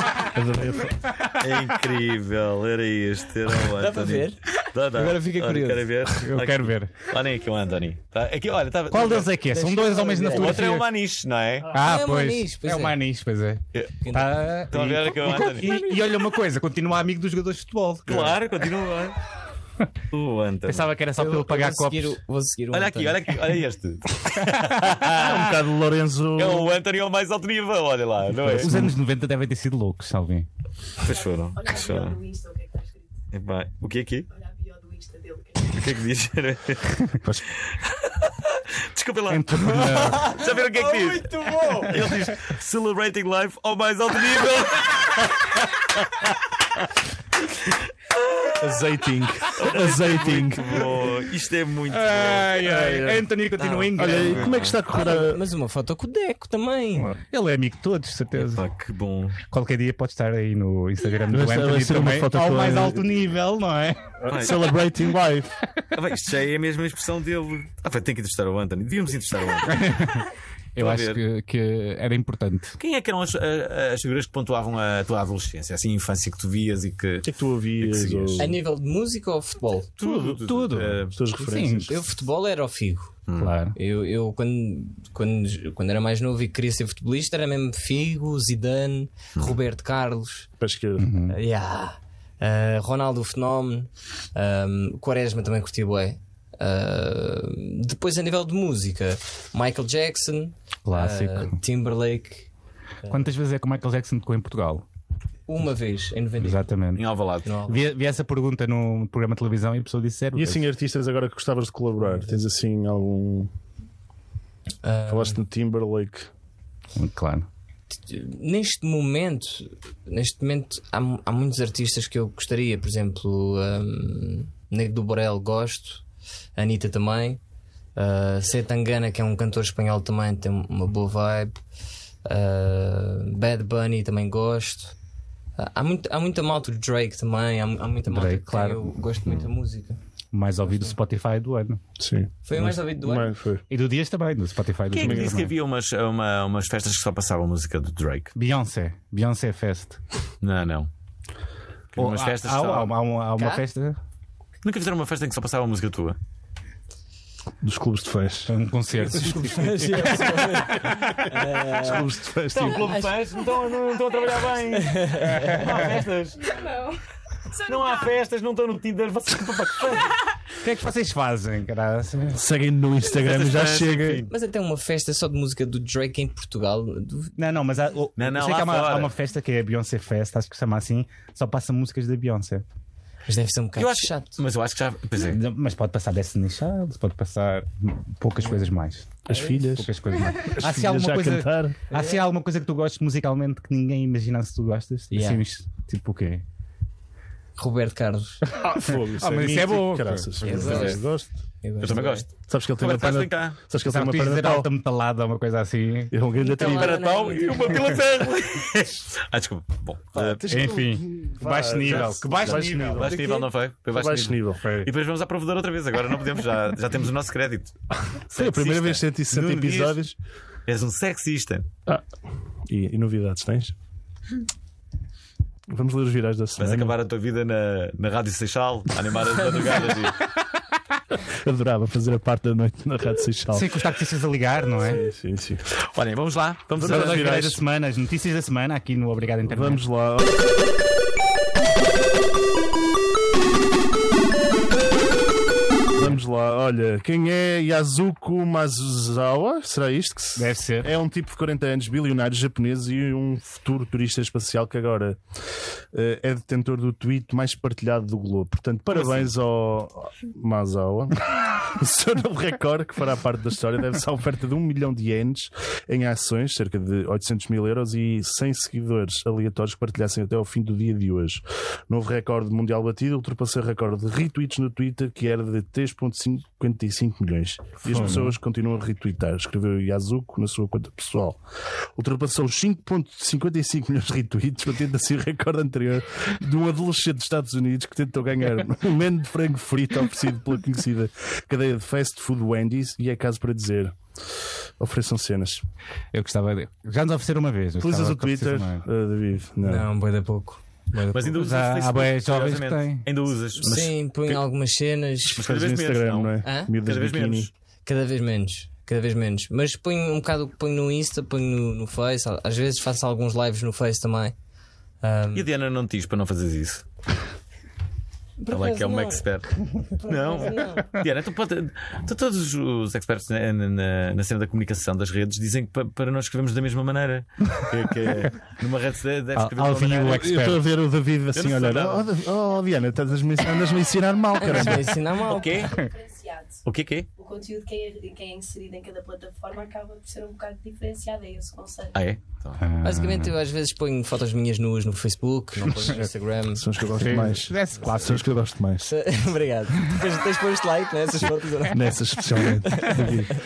é incrível, era isto. Era o Anthony. Dá para ver? Dá, dá. Agora fiquei Olha, curioso. Quero ver. Eu Olha quero aqui. ver. Olhem aqui o Anthony. Tá, Aqui, olha, tá- Qual deles é que é? São dois homens na O outro é o fotografia. Maniche, não é? Ah, Ah, é o pois. Maniche, pois é o é. Maniche, pois é. É. Tá- Estão a ver aqui o Anthony. E, e olha uma coisa, continua amigo dos jogadores de futebol. Claro, continua. O Anthony. Pensava que era só eu- para ele eu pagar vou seguir copos. o- vou seguir o Olha aqui, António. olha aqui, olha este. É um bocado Lorenzo. É o Anthony ao mais alto nível, olha lá, não é? Os anos 90 devem ter sido loucos, Salvin. Pois foram. Olha Pois a bio foram. do Insta, o que é que está escrito? Epá, O que é que? Olha a bio do Insta dele. é? O que é que diz? Desculpa lá. Entrou na- Já viram o que é que diz? Muito bom! Ele diz Celebrating Life ao mais alto nível. Azeiting. Azeiting. Bom, isto é muito bom. Ai, ai, Anthony continua em Olha, e como é que está a correr a. Mas uma foto com o Deco também. Ele é amigo de todos, de certeza. Pá, que bom. Qualquer dia pode estar aí no Instagram do Vai ser- vai Anthony ser uma também. foto Ao com a- mais alto nível, não é? Pá, Celebrating life. ah, bem, isto já é a mesma expressão dele. Ah, pá, tem que entrevistar o Anthony. Devíamos entrevistar o Anthony. Eu a acho que, que era importante. Quem é que eram as, a- as figuras que pontuavam a tua adolescência? Assim, a infância que tu vias e que. O que é que tu ouvias? É que seguias. A ou- nível de música ou futebol? Tudo, tudo. Eh, As tuas referências. Eu futebol era o Figo. Claro. Eu, eu quando, quando, quando era mais novo e queria ser futebolista era mesmo Figo, Zidane, Roberto Carlos, Para a esquerda. ah, yeah, ah, Ronaldo o Fenómeno, ahm, Quaresma também curti bué. Ah, depois a nível de música, Michael Jackson, Clássico. ah, Timberlake, Quantas vezes é que o Michael Jackson tocou em Portugal? uma vez em 90. Em Exatamente. Alvalade. Não. Vi, vi essa pergunta num programa de televisão e a pessoa disse sério. E assim, artistas agora que gostavas de colaborar? Tens assim algum. Ah, Falaste no Timberlake. Claro. neste momento, neste momento há, mu- há muitos artistas que eu gostaria, por exemplo, um, Nego do Borel gosto, Anitta também, uh, Setangana, que é um cantor espanhol também, tem uma boa vibe, uh, Bad Bunny também gosto. Ah, Há, muito, há muita malta do Drake também, há, mu- há muita malta Drake, que tem, claro. eu gosto muito da música. O Mais ouvido do Spotify do ano. Sim. Foi o mais ouvido do ano. Mas foi. E do Dias também, do Spotify do Quem é que Domingos disse que também. havia umas, uma- umas festas que só passavam música do Drake? Beyoncé. Beyoncé Fest. Não, não. Que Ou umas há- festas há, que só- há uma- há uma- há uma Cá? festa, Nunca fizeram uma festa em que só passava música tua? Dos clubes de fãs. um concerto. Dos clubes de fãs. Estão clube de fãs, não estão, não estão a trabalhar bem. Não há festas. Não. Não há festas, não estão no Tinder. Vocês que para que fãs. O que é que vocês fazem, caralho? Seguem no Instagram já chega. Mas até uma festa só de música do Drake em Portugal. duvido. Não, não, mas há, o- Não, não, eu sei lá que há uma, fora. há uma festa que é a Beyoncé Fest, acho que se chama assim, só passa músicas da Beyoncé. Mas deve ser um bocado Eu acho, chato. mas eu acho que já. Pois é. Mas pode passar Destiny's Child, pode passar poucas coisas mais. As filhas. Poucas coisas mais. Há filhas se já alguma a coisa, cantar. há se alguma coisa que tu gostes musicalmente que ninguém imagina se tu gostas? Yeah. Assim, isto- tipo o quê? Roberto Carlos. Fogo, Ah, mas isso é mítico, bom. caraças. Eu Mas gosto. Eu também gosto. Sabes que ele tem Também uma estás bem perna. cá. Sabes que ele tem Não, uma tu ias perna dizer de pau. alta metalada, uma coisa assim. É um grande Então, atriz. olha, Baratão não, e uma pila ferro. Ah, desculpa. Bom, eh, Enfim, que baixo já nível. se- Que baixo baixo nível. nível. baixo nível não foi? Foi baixo, Baixo nível. E depois vamos à provedora outra vez. Agora não podemos, já, já temos o nosso crédito. É Foi a primeira vez 160 Nuno Dias. episódios. És um sexista. Ah, e, e novidades tens? Vamos ler os virais da Vais semana. acabar a tua vida na, na Rádio Seixal, a animar as madrugadas. e- Adorava fazer a parte da noite na Rádio Seixal. Sim, com os taxistas a ligar, não é? Sim, sim, sim. Olhem, vamos lá. Vamos, Vamos a às virais da semana, as notícias da semana aqui no Obrigado Internet. Vamos lá. Vamos lá, olha, quem é Yazuko Mazuzawa? Será isto que se... Deve ser. É um tipo de 40 anos, bilionário japonês e um futuro turista espacial que agora eh, é detentor do tweet mais partilhado do globo. Portanto, assim? parabéns ao Mazawa. O seu novo recorde, que fará parte da história, deve-se à oferta de um milhão de ienes em ações, cerca de 800 mil euros, e 100 seguidores aleatórios que partilhassem até ao fim do dia de hoje. Novo recorde mundial batido, ultrapassou o recorde de retweets no Twitter, que era de 3,55 milhões. E as pessoas continuam a retweetar, escreveu Yazuko na sua conta pessoal. Ultrapassou os 5,55 milhões de retweets, batendo assim o recorde anterior de um adolescente dos Estados Unidos que tentou ganhar um menu de frango frito oferecido pela conhecida cadeia de fast food Wendy's, e é caso para dizer. Ofereçam cenas. Eu gostava de. Já nos ofereceram uma vez. eu Utilizas o gostava que Twitter, oferecessem uma- ah, David? Não, boi da pouco. Bué da Mas ainda pouco. usas Há- há Facebook, bué jovens que curiosamente. têm. Ainda usas. Mas Sim, ponho algumas cenas, cada Faz no vez menos, Instagram, não? não é? Hã? Miúdas cada vez biquíni. menos. cada vez menos. Cada vez menos. Mas ponho um bocado o que ponho no Insta, ponho no, no Face. Às vezes faço alguns lives no Face também. Ahm, E a Diana não te diz para não fazeres isso. Ela é que é uma expert. Não. Diana, tu, pode- tu- todos os experts na, na- na cena da comunicação das redes dizem que pa- para nós escrevemos da mesma maneira. Que, que numa rede deve escrever de uma Alvin e o maneira. Ah, Eu estou a expert. ver o David assim, não sei olha. nada. Oh, oh, Diana, estás a me- andas-me a ensinar mal, Mas é caramba. vai ensinar mal. O quê? Diferenciado. O quê que é? O conteúdo que é, que é inserido em cada plataforma acaba por ser um bocado diferenciado, é esse o conceito. Ah, é? Então, Basicamente, eu às vezes ponho fotos minhas nuas no Facebook, não ponho no Instagram. São os que eu gosto mais. Tivesse Claro, classe. são os que eu gosto mais. Obrigado. Depois tens posto like nessas fotos. Nessas especialmente. David.